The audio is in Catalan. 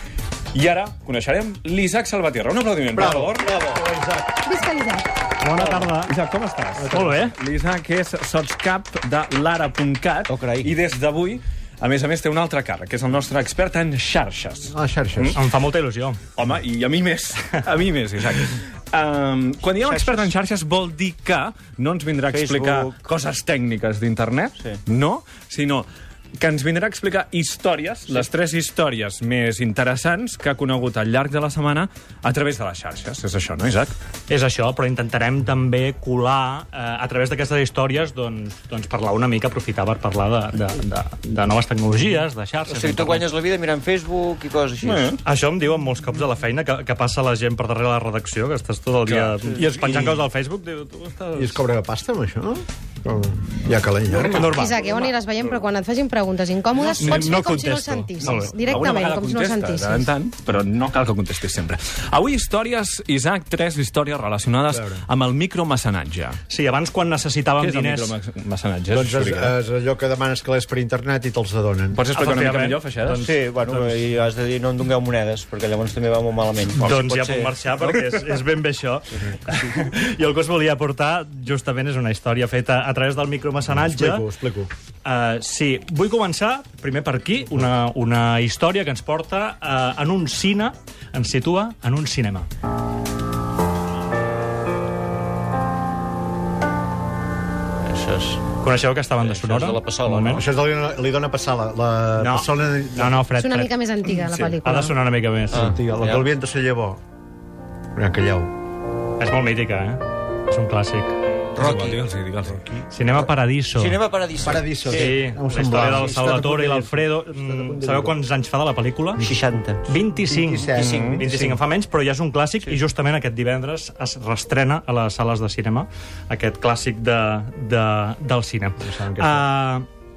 I ara coneixerem l'Isaac Salvatierra. Un aplaudiment, per favor. Visca l'Isaac. Bona tarda. Isaac, com estàs? Molt bé. L'Isaac és sotscap de l'ara.cat Oh, carai. i des d'avui, a més a més, té un altre càrrec, que és el nostre expert en xarxes. A les xarxes. Em fa molta il·lusió. Home, i a mi més. A mi més, Isaac. Um, quan diem expert en xarxes vol dir que no ens vindrà a explicar Facebook. coses tècniques d'internet, sí. no, sinó que ens vindrà a explicar històries, sí. les tres històries més interessants que ha conegut al llarg de la setmana a través de les xarxes. És això, no, Isaac? És això, però intentarem també colar eh, a través d'aquestes històries doncs, doncs parlar una mica, aprofitar per parlar de, de, de, de noves tecnologies, de xarxes... O sigui, tu d'internet. guanyes la vida mirant Facebook i coses així. Bé. Això em diuen molts cops a la feina, que, que passa la gent per darrere la redacció, que estàs tot el dia Clar, I es, penjant coses al Facebook, diu, tu estàs... I es cobrarà pasta amb això? O... Ja que l'he ja. normal. Isaac, ja ho aniràs veient, però quan et facin preguntes incòmodes, No, pots fer no com si no el contesto. Molt sentissis. bé. Directament, Alguna vegada com si no el contestes, de tant en sentissis. tant, però no cal que contestis sempre. Avui històries, Isaac, tres històries relacionades amb el micromecenatge. Sí, abans quan necessitàvem Què és el diners... micromecenatge? Doncs és, Soriguera. és allò que demanes calés per internet i te'ls adonen. Pots explicar una mica Efectivament. millor, Feixedes? Doncs- Sí, bueno, i has de dir no em dongueu monedes, perquè llavors també va molt malament. Doncs Pot ja puc ser. marxar perquè és, és ben bé això. I el que us volia portar justament és una història feta a través del micromecenatge. Explico, explico. Uh, sí, vull començar primer per aquí, una, una història que ens porta uh, en un cine, ens situa en un cinema. Això és... Coneixeu aquesta banda Això és sonora? de la Passola, Un moment. Això és de li, li dona passar la, la No, persona... no, no, fred, És una fred. mica més antiga, la Ha pel·lícula. de sonar una mica més. Ah. Tia, la que l'havien de ser llavor. Ja, calleu. És molt mítica, eh? És un clàssic. Rocky. Digue'ls, digue'ls. Cinema Paradiso. Cinema Paradiso. Paradiso. Sí, Em la semblava. història del Sí, Salvatore i està l'Alfredo. Mm, Sabeu quants anys fa de la pel·lícula? 60. 25. 27. 25, 25 en fa menys, però ja és un clàssic sí. i justament aquest divendres es restrena a les sales de cinema aquest clàssic de, de, del cine. saben què